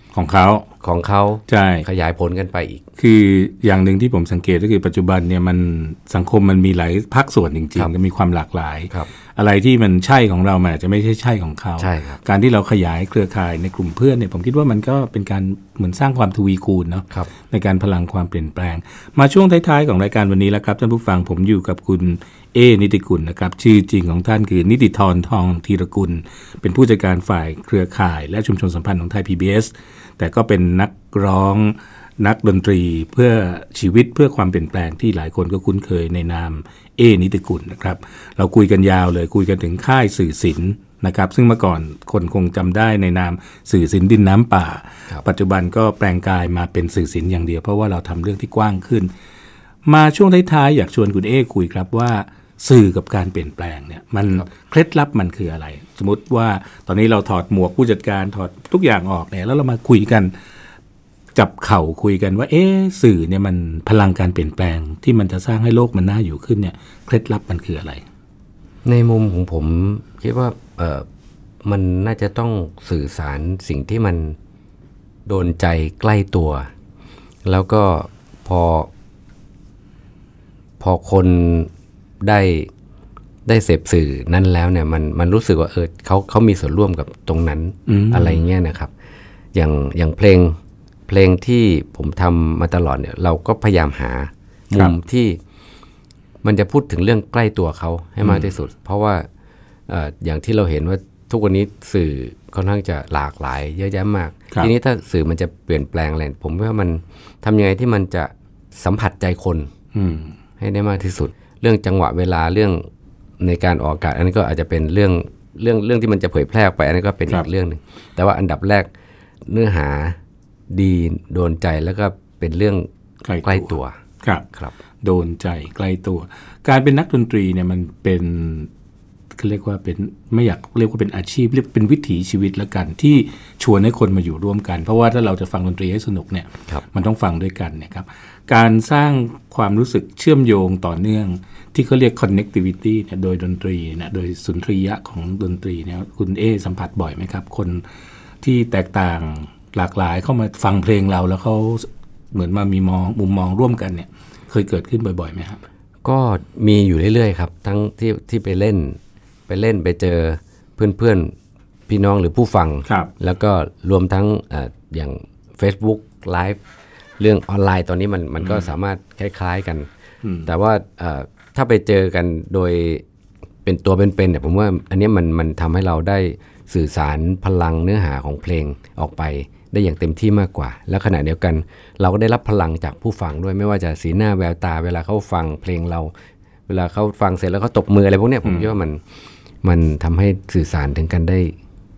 ของเขา ของเขา ใช่ ขยายผลกันไปอีก คืออย่างหนึ่งที่ผมสังเกตก็คือปัจจุบันเนี่ยมันสังคมมันมีหลายภาคส่วนจริง ครับ ๆก็มีความหลากหลาย ครับ อะไรที่มันใช่ของเรามันอาจจะไม่ใช่ใช่ของเขา ใช่ครับ การที่เราขยายเครือข่ายในกลุ่มเพื่อนเนี่ยผมคิดว่ามันก็เป็นการเหมือนสร้างความทวีคูณเนาะ ครับ ในการพลังความเปลี่ยนแปลง มาช่วงท้ายๆของรายการวันนี้แล้วครับท่านผู้ฟังผมอยู่กับคุณเอนิติกุลนะครับชื่อจริงของท่านคือนิติธรทองธีรกุล เป็นผู้จัดการฝ่ายเครือข่าย และชุมชนสัมพันธ์ของไทย PBS แต่ก็เป็นนักร้อง นักดนตรีเพื่อชีวิตเพื่อความเปลี่ยนแปลงที่หลายคนก็คุ้นเคยในนามเอนิติกุลนะครับ เราคุยกันยาวเลยคุยกันถึงค่ายสื่อศิลป์นะครับ ซึ่งเมื่อก่อนคนคงจำได้ในนามสื่อศิลป์ดินน้ำป่า ปัจจุบันก็แปลงกายมาเป็นสื่อศิลป์อย่างเดียว เพราะว่าเราทำเรื่องที่กว้างขึ้น มาช่วงท้ายๆอยากชวนคุณเอคุยครับว่าสื่อกับการเปลี่ยนแปลงเนี่ยมันเคล็ดลับมันคืออะไร สมมติว่าตอนนี้เราถอดหมวกผู้จัดการถอดทุกอย่างออกเนี่ยแล้วเรามาคุยกัน จับเข่าคุยกันว่า เอ๊ะสื่อเนี่ยมันพลังการเปลี่ยนแปลงที่มันจะสร้างให้โลกมันน่าอยู่ขึ้นเนี่ยเคล็ดลับมันคืออะไร ในมุมของผมคิดว่าเออมันน่าจะต้องสื่อสารสิ่งที่มันโดนใจใกล้ตัว แล้วก็พอ พอคนได้ได้เสพสื่อนั้นแล้วเนี่ยมันมันรู้สึกว่าเออเขาเขามีส่วนร่วมกับตรงนั้น อืม อะไรเงี้ยนะครับ อย่างอย่างเพลงเพลงที่ผมทำมาตลอดเนี่ย เราก็พยายามหามุมที่ มันจะพูดถึงเรื่องใกล้ตัวเขาให้มากที่สุด เพราะว่าเอ่ออย่างที่เราเห็นว่าทุกวันนี้สื่อค่อนข้างจะหลากหลาย เยอะแยะมาก ครับ ทีนี้ถ้าสื่อมันจะเปลี่ยนแปลงอะไรผมว่ามันทำยังไงที่มันจะสัมผัสใจคน อืม ให้ได้มากที่สุด เรื่องจังหวะเวลาเรื่องในการออกอากาศอันนั้นก็อาจจะเป็นเรื่องเรื่องเรื่องที่มันจะเผยแพร่ออกไปอันนั้นก็เป็น ครั อี บ กเรื่องหนึ่งแต่ว่าอันดับแรกเนื้อหาดีโดนใจแล้วก็เป็นเรื่อง ใกล้ ใกล้ตัว ครับ ครับ โดนใจใกล้ตัว การเป็นนักดนตรีเนี่ยมันเป็นเขาเรียกว่าเป็นไม่อยากเรียกว่าเป็นอาชีพเรียกเป็นวิถีชีวิตละกัน ที่ชวนให้คนมาอยู่ร่วมกัน เพราะว่าถ้าเราจะฟังดนตรีให้สนุกเนี่ย ครับ มันต้องฟังด้วยกันเนะครับการสร้างความรู้สึกเชื่อมโยงต่อเนื่อง ที่เขาเรียก connectivity เนี่ยโดยดนตรีเนี่ยโดยสุนทรียะของดนตรีเนี่ยคุณเอสัมผัสบ่อยไหมครับ คนที่แตกต่างหลากหลายเข้ามาฟังเพลงเราแล้วเขาเหมือนมามีมองมุมมองร่วมกันเนี่ย เคยเกิดขึ้นบ่อยๆไหมครับ ก็มีอยู่เรื่อยๆครับ ทั้งที่ที่ไปเล่น ไปเล่นไปเจอเพื่อนๆ พี่น้องหรือผู้ฟัง ครับ แล้วก็รวมทั้งเอออย่าง Facebook Live เรื่องออนไลน์ตอนนี้มันมันก็สามารถคล้ายๆกัน แต่ว่าเอ่อถ้าไปเจอกันโดยเป็นตัวเป็นๆเนี่ยผมว่าอันเนี้ยมันมันทำให้เราได้สื่อสารพลังเนื้อหาของเพลงออกไปได้อย่างเต็มที่มากกว่า และขณะเดียวกัน เราก็ได้รับพลังจากผู้ฟังด้วยไม่ว่าจะสีหน้าแววตา เวลาเขาฟังเพลงเรา เวลาเขาฟังเสร็จแล้วเขาตบมืออะไรพวกเนี้ยผมคิดว่ามันมันทำให้สื่อสารถึงกันได้